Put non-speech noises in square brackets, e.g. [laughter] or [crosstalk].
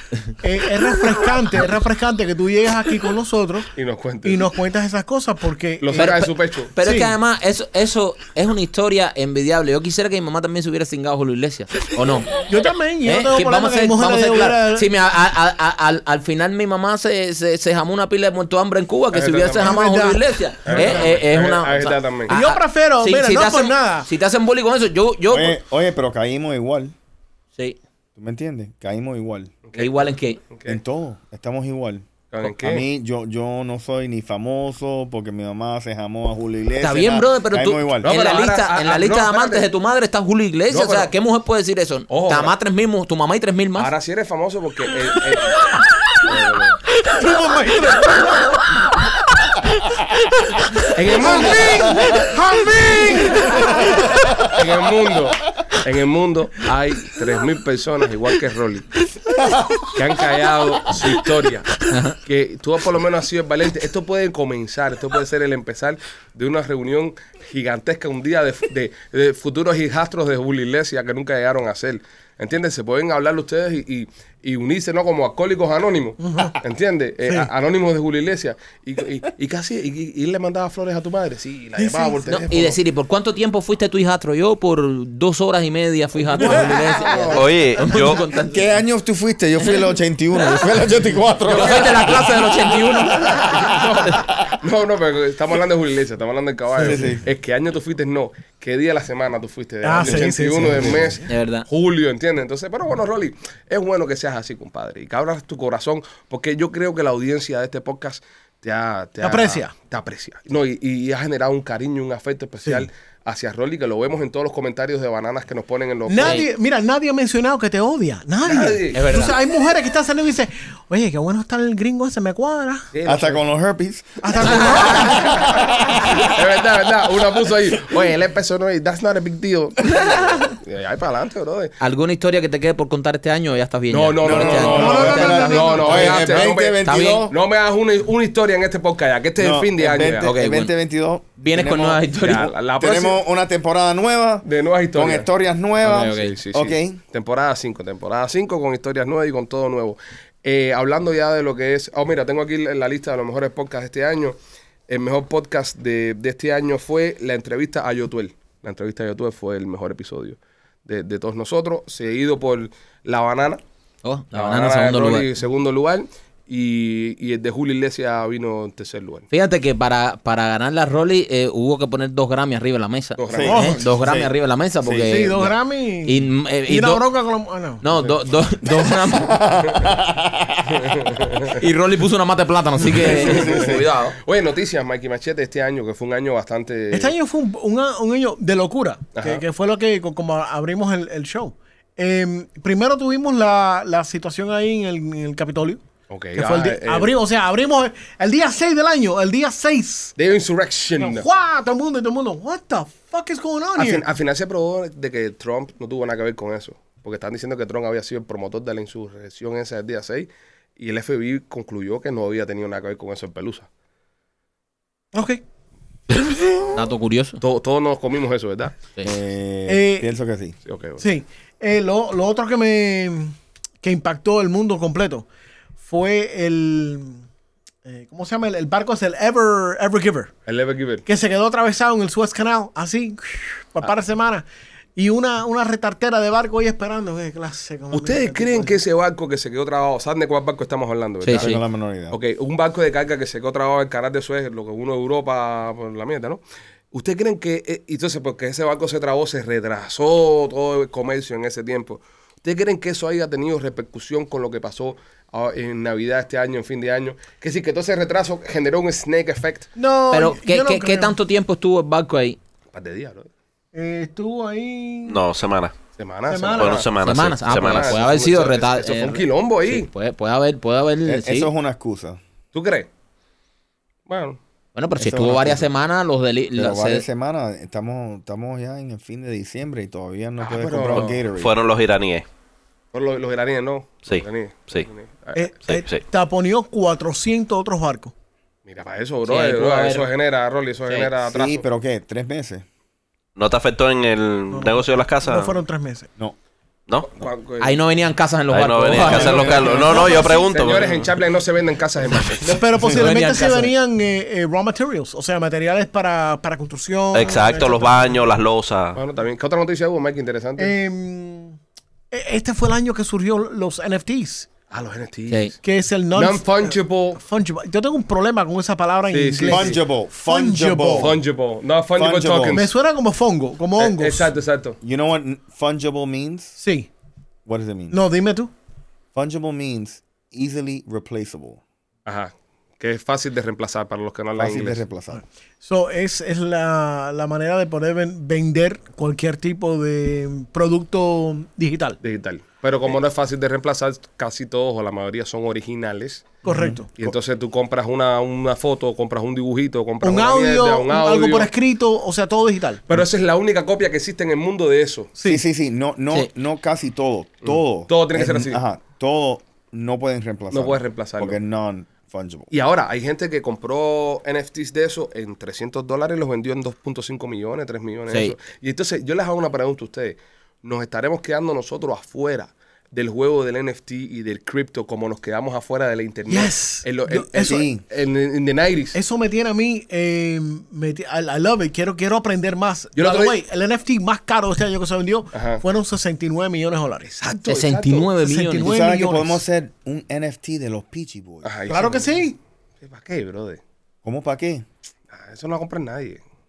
eh, es refrescante, es refrescante que tú llegues aquí con nosotros y nos cuentes. y nos cuentas esas cosas porque Lo eh, sacas de su pecho. Pero Sí. es que además eso, eso es una historia envidiable. Yo quisiera que mi mamá también se hubiera cingado a Julio Iglesias. ¿O no? yo también, yo ¿Eh? no tengo Que problema vamos a que ser, mi mujer vamos a le ser diga, claros. Sí, mira, a- a- a- al, al final mi mamá se, se, se jamó una pila de muerto hambre en Cuba que Es si verdad hubiese también. jamado a Julio Es Iglesias. verdad. Es Eh, verdad. eh, es Es- una. es verdad también. Y yo prefiero, mira, no te por hacen- nada. Si te hacen bullying con eso, yo. yo Oye, oye, pero caímos igual. sí. ¿Tú me entiendes? Caímos igual. Que Igual en que. Ok. En todo, estamos igual. ¿En qué? A mí, yo, yo no soy ni famoso porque mi mamá se jamó a Julio Iglesias. Está bien, nada. brother, pero tú. Caímos igual. No, en, pero la ahora- lista, en ah, la ah, lista no, de amantes espérate. de tu madre está Julio Iglesias. No, o sea, pero- ¿qué mujer puede decir eso? Ojo, tu ahora- mamá tres mil, mu- tu mamá y tres mil más. Ahora sí eres famoso porque... eh, el- el- en el mundo... en el mundo... En el mundo hay 3.000 personas, igual que Rolly, que han callado su historia. Que tú por lo menos has sido valiente. Esto puede comenzar, esto puede ser el empezar de una reunión gigantesca un día de, de- de futuros hijastros de Julio Iglesias que nunca llegaron a ser. ¿Entiendes? Se pueden hablar ustedes y, y- y unirse, ¿no? Como alcohólicos anónimos. ¿Entiendes? Eh, Sí. a- anónimos de Julio Iglesias. Y, y- y casi, y, y- y le mandaba flores a tu madre. Sí, y la Sí, llamaba sí, por sí. No, teléfono. y decir, ¿y por cuánto tiempo fuiste tu hijastro? Yo por dos horas y media fui hijastro. de Julio Iglesias. Oye, yo, Con tanto- ¿Qué años tú fuiste? [laughs] Yo fui el 81, yo fui el 84. Yo soy de la clase del 81. [laughs] No, no, pero estamos hablando de Julio Iglesias, estamos hablando del caballo. Sí, sí. Es que año tú fuiste, no. ¿Qué día de la semana tú fuiste? De Ah, año sí, sí, 81 sí, del sí. mes. De verdad. Julio, ¿entiendes? Entonces, pero bueno, Rolly, es bueno que seas así, compadre. Y que abras tu corazón, porque yo creo que la audiencia de este podcast te ha- Te, Te ha- aprecia. Te aprecia. No, y, y ha generado un cariño, un afecto especial hacia Rolly, que lo vemos en todos los comentarios de bananas que nos ponen en los. [laughs] Nadie, mira, nadie ha mencionado que te odia. Nadie. Nadie. Es verdad. Entonces, hay mujeres que están saliendo y dicen, oye, qué bueno está el gringo ese, me cuadra. Sí, no [laughs] Hasta con los herpes. [laughs] Hasta con- Es verdad, es verdad. Una puso ahí, oye, él empezó, no, y that's not a big [laughs] deal. Y ahí para adelante, brother. ¿Alguna historia que te quede por contar este año? Ya estás bien. No, ya. no, no, no, Este año. no, no, no, no, no, no, no, no, no, Oye, el déjate, no, 20, me- está bien. 22. No me hagas una, una historia en este podcast ya, que este es el fin eh, de año. ya. Ok, El bueno. 2022. Vienes con tenemos- nuevas Ya, historias. la, la Tenemos una temporada nueva. próxima de nuevas historias. Con historias nuevas. Ok, Sí, sí, sí. Ok. Temporada 5, temporada 5 con historias nuevas y con todo nuevo. Eh, hablando ya de lo que es. Oh, mira, tengo aquí la la lista de los mejores podcasts de este año. El mejor podcast de, de este año fue la entrevista a Yotuel. La entrevista a Yotuel fue el mejor episodio de, de todos nosotros, seguido por La Banana. Oh, la La banana, Banana segundo de lugar. Rolly, segundo lugar. Y, y el de Julio Iglesias vino en tercer lugar. Fíjate que para, para ganar la Rolly eh, hubo que poner dos Grammy arriba de la mesa. Dos Sí. ¿Eh? Dos Grammy Oh, Sí. arriba de la mesa porque... Sí, dos Grammy. Eh, Y, eh, y Y, una dos- bronca con la- ah, no. No, do- do- dos Grammy. y Rolly puso una mata de plátano, así que cuidado. Oye, noticias, Mikey Machete, este año, que fue un año bastante. Este año fue un, un a- un año de locura, Ajá. que, que fue lo que co- como abrimos el, el show. Eh, primero tuvimos la, la situación ahí en el, en el Capitolio. Ok, que fue el ah, día- eh, abrimos, o sea, abrimos el, el día 6 del año, el día 6. de Insurrection. ¡Guau! Todo el mundo, todo el mundo. What the fuck is going on Al, here? fin- al final se probó de que Trump no tuvo nada que ver con eso. Porque están diciendo que Trump había sido el promotor de la insurrección ese del día 6. Y el FBI concluyó que no había tenido nada que ver con eso en Pelusa. Ok. Dato curioso. To- todos nos comimos eso, ¿verdad? Eh, Eh, pienso que sí. Sí, ok. ok. Sí. Eh, lo, lo otro que me que impactó el mundo completo fue el eh, ¿cómo se llama? El, el barco es el Ever Ever Giver, El Ever Giver. que se quedó atravesado en el Suez Canal, así, Ah. por par de semanas. Y una, una retartera de barco ahí esperando. Qué clase, como- ¿Ustedes qué creen tipo que ese barco que se quedó trabado, ¿saben de cuál barco estamos hablando? Sí, verdad? sí. Tengo la menor idea. Ok, un barco de carga que se quedó trabado en el canal de Suez, lo que uno de Europa, por la mierda, ¿no? ¿Ustedes creen que, eh, entonces, porque ese barco se trabó, se retrasó todo el comercio en ese tiempo? ¿Ustedes creen que eso haya tenido repercusión con lo que pasó ah, en Navidad este año, en fin de año? Que sí, que todo ese retraso generó un snake effect. de- No, Pero, yo- ¿qué, yo no qué- qué creo. tanto tiempo estuvo el barco ahí? Un par de días, ¿no? Eh, estuvo ahí. no, semana. Semanas. Semana. Fueron semanas. Semanas. sí, Ah, semanas. Puede haber sido pues, Eso- retra- Eso fue un eh, quilombo ahí. Sí, puede, puede haber, puede haber. Eh, sí. Eso es una excusa. ¿Tú crees? Bueno. Bueno, pero si eso estuvo es varias una- semanas, los delitos. Pero varias semanas, estamos, estamos ya en el fin de diciembre y todavía no Ah, puedes pero- comprar un Gatorade. Fueron los iraníes. por Los, los iraníes, ¿no? Sí, Los iraníes. sí. Ah, Eh, Sí, eh, sí. taponeó 400 otros barcos. Mira, para eso, Sí, bro, ahí eh, pudo bro, haber- eso genera, Rolly, eso Sí. genera atraso. Sí, pero ¿qué? ¿Tres meses? ¿No te afectó en el negocio de las casas? No fueron tres meses. No. ¿No? Cu- Ahí no venían casas en los Ahí no barcos. venía a casa local. No, no, yo pregunto. Señores, pero- en Chaplin no se venden casas en Massachusetts. Pero posiblemente venían se casas. venían eh, eh, raw materials, o sea, materiales para, para construcción. Exacto, los etcétera. baños, las losas. Bueno, también. ¿Qué otra noticia hubo, Mike? Interesante. Em, eh, este fue el año que surgió los NFTs, ah, los NFTs. Sí. que es el non, Non-fungible. fungible. Yo tengo un problema con esa palabra en Sí, sí. inglés. Fungible. Fungible. Fungible. No, fungible, Fungible. tokens. Me suena como fongo, como Eh, hongos. Exacto, exacto. You know what fungible means? Sí. What does it mean? No, dime tú. Fungible means easily replaceable. Ajá. Que es fácil de reemplazar para los que no hablan Fácil de inglés. reemplazar. So, es es la, la manera de poder ven- vender cualquier tipo de producto digital. Digital. Pero como no es fácil de reemplazar, casi todos o la mayoría son originales. Correcto. Y entonces tú compras una, una foto, compras un dibujito, compras Un una audio, mierda, un- algo por escrito, o sea, todo digital. Pero esa es la única copia que existe en el mundo de eso. Sí. Sí, sí, sí. No, no, Sí. no casi todo. Todo. Mm. Todo tiene que Es- ser así. Ajá. Todo no pueden reemplazar. No puedes reemplazarlo. Porque es non-fungible. Y ahora, hay gente que compró NFTs de eso en 300 dólares, los vendió en 2.5 millones, 3 millones. Sí. eso. Y entonces, yo les hago una pregunta a ustedes. ¿Nos estaremos quedando nosotros afuera del juego del NFT y del cripto como nos quedamos afuera de la internet? Yes. En, lo- en- Yo- en- eso- en- en the 90s. Eso me tiene a mí, eh, me ti- I, I love it, quiero, quiero aprender más. Yo By lo the doy- way, el NFT más caro este año que se vendió Ajá. fueron 69 millones de dólares. Exacto, exacto. 69 Tú millones. sabes 69 que millones. podemos hacer un NFT de los Peachy Boys. Ajá, y Claro eso que no- sí. ¿Para qué, brother? ¿Cómo para qué? Ah, Eso no lo compra nadie.